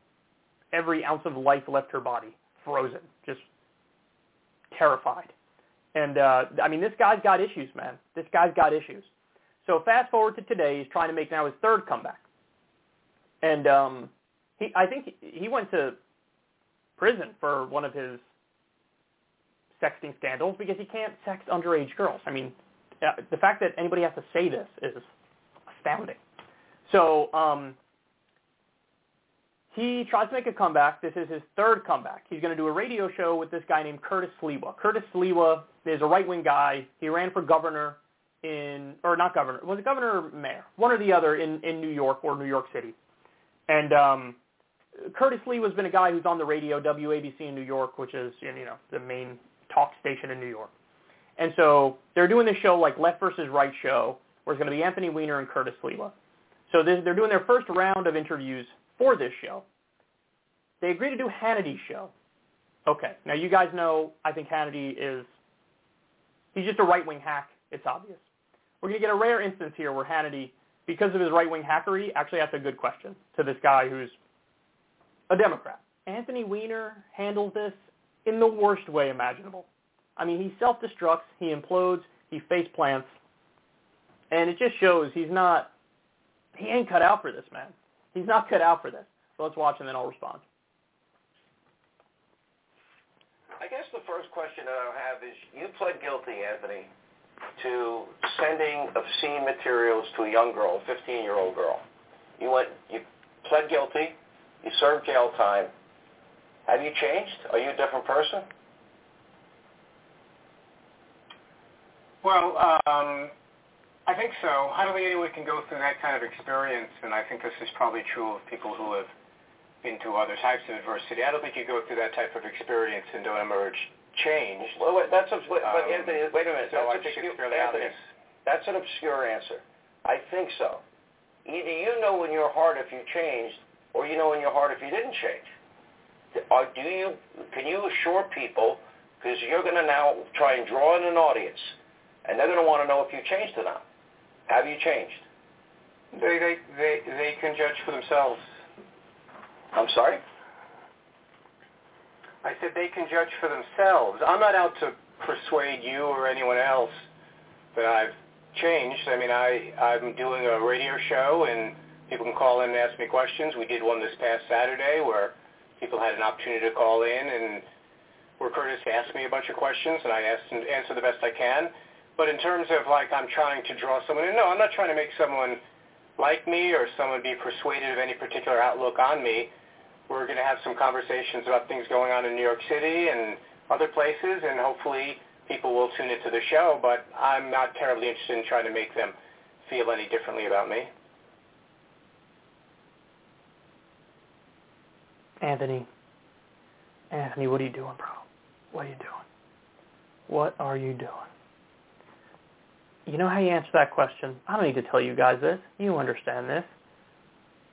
every ounce of life left her body, frozen, just terrified. And, uh, I mean, this guy's got issues, man. This guy's got issues. So fast forward to today, he's trying to make now his third comeback. And um, he, I think he, went to prison for one of his sexting scandals because he can't sex underage girls. I mean, uh, the fact that anybody has to say this is astounding. So um, he tries to make a comeback. This is his third comeback. He's going to do a radio show with this guy named Curtis Sliwa. Curtis Sliwa is a right-wing guy. He ran for governor in, or not governor, was it governor or mayor? One or the other in, in New York or New York City. And um, Curtis Sliwa has been a guy who's on the radio, WABC in New York, which is, you know, the main talk station in New York. And so they're doing this show like Left versus Right show, where it's going to be Anthony Weiner and Curtis Sliwa. So they're doing their first round of interviews for this show. They agreed to do Hannity's show. Okay, now you guys know I think Hannity is, he's just a right-wing hack. It's obvious. We're going to get a rare instance here where Hannity, because of his right-wing hackery, actually asks a good question to this guy who's a Democrat. Anthony Weiner handles this in the worst way imaginable. I mean, he self-destructs, he implodes, he face plants, and it just shows he's not, he ain't cut out for this, man. He's not cut out for this. So let's watch and then I'll respond. I guess the first question that I have is, you pled guilty, Anthony, to sending obscene materials to a young girl, a 15-year-old girl. You went, you pled guilty, you served jail time. Have you changed? Are you a different person? Well, um, I think so. I don't think anyone can go through that kind of experience, and I think this is probably true of people who have been to other types of adversity. I don't think you go through that type of experience and don't emerge changed. Well, wait, that's a, wait, but Um, Anthony, wait a minute. So that's I think obscure, it's Anthony. That's an obscure answer. I think so. Either you know in your heart if you changed, or you know in your heart if you didn't change. Or do you? Can you assure people? Because you're going to now try and draw in an audience, and they're going to want to know if you changed or not. Have you changed? They, they, they, they can judge for themselves. I'm sorry. I said they can judge for themselves. I'm not out to persuade you or anyone else that I've changed. I mean, I, I'm doing a radio show and people can call in and ask me questions. We did one this past Saturday where people had an opportunity to call in and where Curtis asked me a bunch of questions and I asked and answer the best I can. But in terms of like I'm trying to draw someone in, no, I'm not trying to make someone like me or someone be persuaded of any particular outlook on me. We're going to have some conversations about things going on in New York City and other places, and hopefully people will tune into the show, but I'm not terribly interested in trying to make them feel any differently about me. Anthony, Anthony, what are you doing, bro? What are you doing? What are you doing? You know how you answer that question? I don't need to tell you guys this. You understand this.